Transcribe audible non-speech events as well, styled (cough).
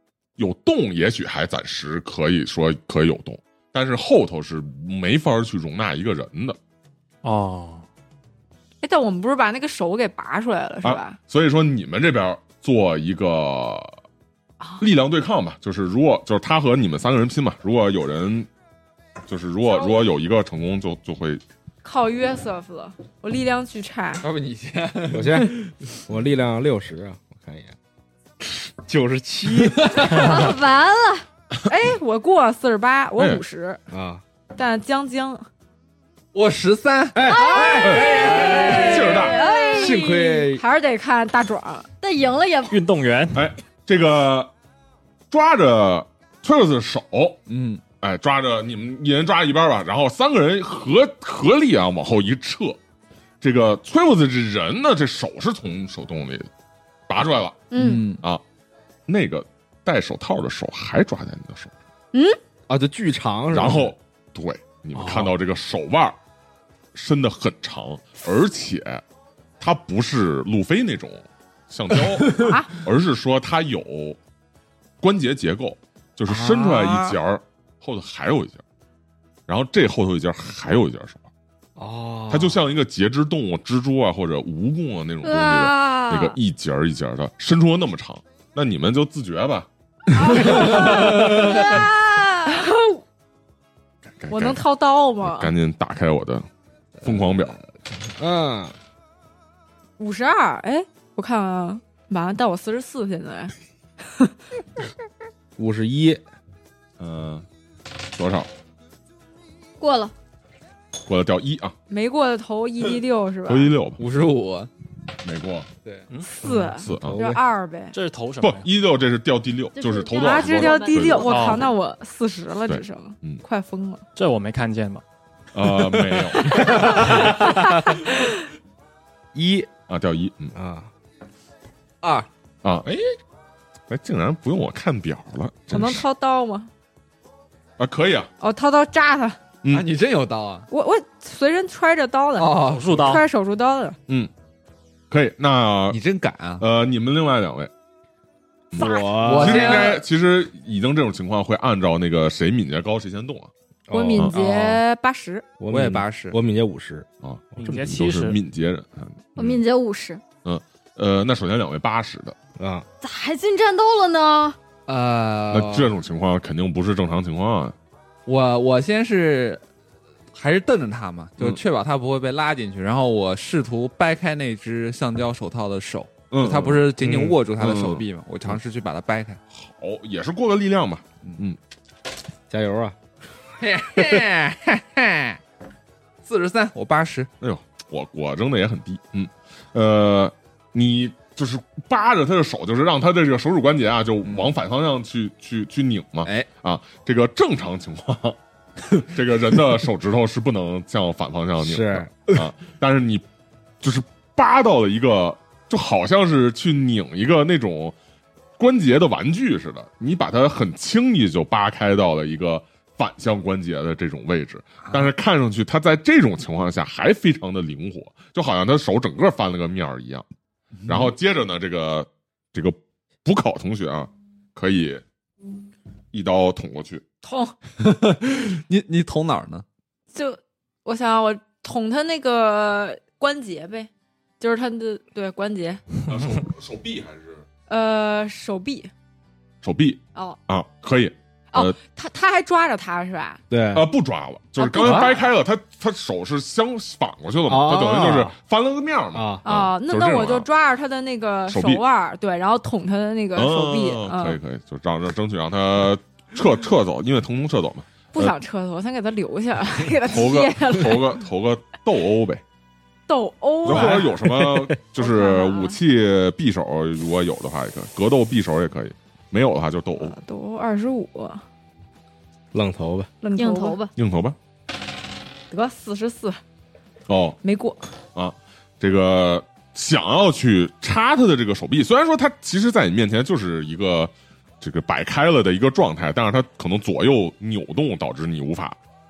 有洞，也许还暂时可以说可以有洞，但是后头是没法去容纳一个人的哦，哎，但我们不是把那个手给拔出来了是啊吧？。所以说你们这边做一个啊力量对抗吧，就是如果就是他和你们三个人拼嘛，如果有人就是如果稍微如果有一个成功就就会靠约瑟夫了，我力量巨差。要不哦你先，我先，我力量六十，啊我看一眼，九十七 (laughs) 完了，哎，我过四十八，我哎五十，啊！但将将。我十三，哎，劲儿大。幸亏哎还是得看大壮。但赢了也运动员，这个抓着 Travis 的手，嗯，哎，抓着你们一人抓一边吧，然后三个人合合力啊，往后一撤。这个 Travis 这人呢，这手是从手洞里拔出来了，嗯，啊，那个戴手套的手还抓在你的手，啊，就巨嗯长是吧，然后对你哦们看到这个手腕儿伸的很长，而且它不是路飞那种橡胶 (laughs) 啊，而是说它有关节结构，就是伸出来一截啊儿，后头还有一截儿，然后这后头一截儿还有一截儿手，哦它就像一个节肢动物，蜘蛛啊或者蜈蚣啊那种东西，啊，那个一节儿一节儿的伸出了那么长，那你们就自觉吧。啊赶 (laughs) 赶我能掏刀吗赶？赶紧打开我的疯狂表，嗯，五十二，哎，我看看啊，马上到我四十四，现在五十一，嗯、多少过了，过了掉一啊，没过的投一 d 六是吧投？一六吧，五十五，没过四，四啊投，就二呗。这是投什么不呀？一六这是掉第六，这是就是投多啊，少那是这是叫多掉少。第六，我对靠，对那我四十了，对只剩嗯快疯了。这我没看见吧？啊，没有一啊，掉一，嗯啊，二啊，哎，哎，竟然不用我看表了，我真能是掏刀吗？啊，可以啊，哦，掏刀扎他！嗯啊，你真有刀啊！我我随身揣着刀的，哦手，术刀揣着手术刀的，可以。那你真敢啊！呃，你们另外两位，我我其实先应该其实已经这种情况会按照那个谁敏捷高谁先动啊了我敏哦捷八十，我我也敏八十我敏捷五十，啊，敏这么捷你都是70敏捷人。嗯我敏捷五十，呃，那首先两位八十的，啊，咋还进战斗了呢？呃，那这种情况肯定不是正常情况啊。我我先是还是瞪着他嘛，就嗯确保他不会被拉进去，然后我试图掰开那只橡胶手套的手，嗯，他不是紧紧握住他的嗯手臂嘛，我尝试去把它掰开。好，哦也是过个力量吧。加油啊！四十三，我八十，我我扔的也很低，嗯，呃，你就是扒着他的手，就是让他的这个手指关节啊，就往反方向去、去去拧嘛。哎，啊，这个正常情况， (laughs) 这个人的手指头是不能向反方向拧的 (laughs) 是啊，但是你就是扒到了一个，就好像是去拧一个那种关节的玩具似的，你把它很轻易就扒开到了一个反向关节的这种位置，但是看上去他在这种情况下还非常的灵活，就好像他手整个翻了个面儿一样。然后接着呢，这个这个补考同学啊，可以一刀捅过去。捅你你捅哪儿呢？就我想我捅他那个关节呗，就是他的对关节，啊，手手臂还是呃，手臂手臂哦，啊？可以。呃哦他他还抓着他是吧？对啊，不抓了，就是啊不刚抓才掰开了，他他手是相反过去了嘛，哦他等于就是翻了个面儿嘛。啊，哦，那是那这我种就啊抓着他的那个手手臂腕儿，对，然后捅他的那个手臂，啊可以嗯，可以，就让让争取让他撤撤走，因为腾冲撤走嘛，不想撤头，我想给他留下，给他投贴个下来投个投个斗殴呗。斗殴那或者啊，有什么就是我看看啊武器匕首，如果有的话也可以，格斗匕首也可以，没有的话就斗殴，斗殴二十五，愣头吧，嗯愣硬头投吧，吧，硬头吧。得四十四哦，没过，这个想要去插他的这个手臂，虽然说他其实在你面前就是一个这个摆开了的一个状态，但是他可能左右扭动，导致你无法